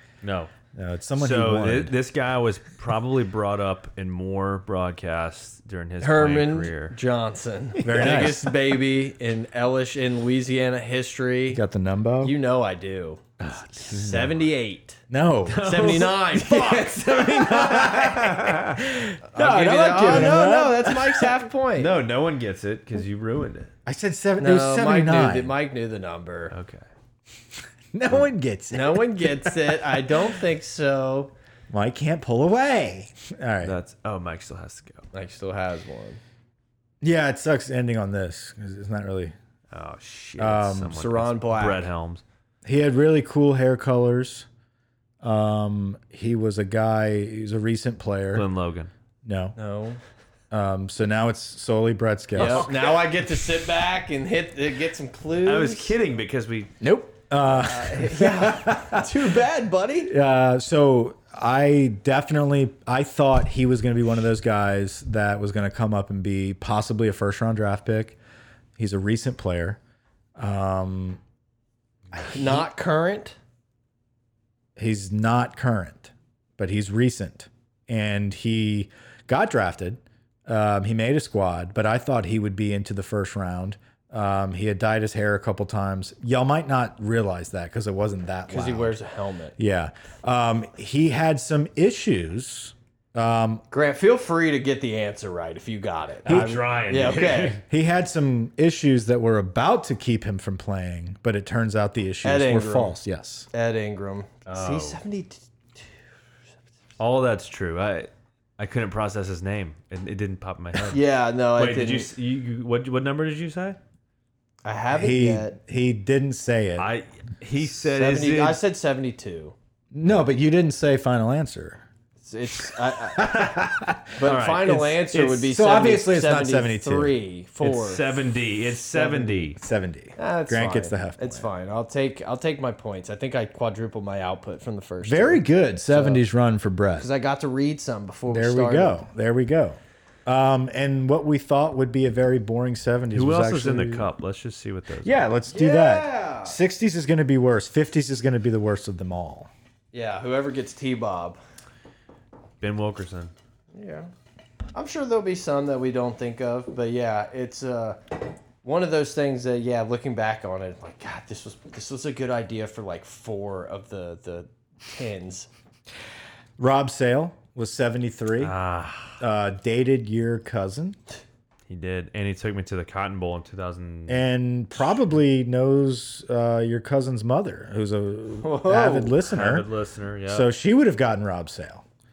no. No, Uh, it's someone who So wanted. th this guy was probably brought up in more broadcasts during his playing Herman career. Johnson, Very nice. biggest baby in Elish in Louisiana history. got Ah, the number? You know I do. 78. no. 79. Fuck. 79. No, no, I'll give you I'm that. giving Oh, him that. no, no, that's Mike's half point. No, no one gets it because you ruined it. I said seven. it was no Mike, knew 79. the, Mike knew the number. Okay. no one gets it. No one gets it. I don't think so. Mike can't pull away. All right. That's oh, Mike still has to go. Mike still has one. Yeah, it sucks ending on this 'cause it's not really. Oh shit! Um, someone- Saron it's Black. Brett Helms. He had really cool hair colors. Um, he was a guy. He was a recent player. Glenn Logan. No. No. Um, so now it's solely Brett's guess. Yep. Now I get to sit back and hit uh, get some clues. I was kidding because we Nope. too bad, buddy. Uh, so I definitely I thought he was going to be one of those guys that was going to come up and be possibly a first round draft pick. He's a recent player. Not current. He's not current, but he's recent, and he got drafted. Um, he made a squad, but I thought he would be into the first round. Um, he had dyed his hair a couple times. Y'all might not realize that because it wasn't that. Because he loud. wears a helmet. yeah, um, he had some issues. Grant, feel free to get the answer right if you got it. I'm trying. Yeah, okay. He had some issues that were about to keep him from playing, but it turns out the issues Ed were Ingram. false. Yes. Ed Ingram. Is Oh. he 72? All that's true. I I couldn't process his name, and it didn't pop in my head. Yeah, no, I Wait, didn't. did you, s- you, you what? What number did you say? I haven't He yet. he didn't say it. I he said is 70, it- I said 72. no, but you didn't say final answer. It's, it's I, I- but right, final it's- answer it's- would be so 70, obviously it's not 73, Four. it's seventy. It's seventy. Seventy. That's Grant fine. gets the half. It's point. fine. I'll take I'll take my points. I think I quadrupled my output from the first. Very good seventies run for Brett. because I got to read some before There we we started. go. There we go. Um, and what we thought would be a very boring seventies. Who was else actually, is in the cup? Let's just see what those. Yeah, let's do Yeah. that. Sixties is going to be worse. Fifties is going to be the worst of them all. Yeah, whoever gets T Bob. Are. Ben Wilkerson. Yeah. I'm sure there'll be some that we don't think of, but yeah, it's uh one of those things that yeah, looking back on it, like God, this was this was a good idea for like four of the the pins. Rob Sale was seventy three. Ah, uh, dated your cousin he did, and he took me to the Cotton Bowl in two thousand. and probably knows uh, your cousin's mother, who's a avid listener. Good listener. Yeah. So she would have gotten Rob Sale.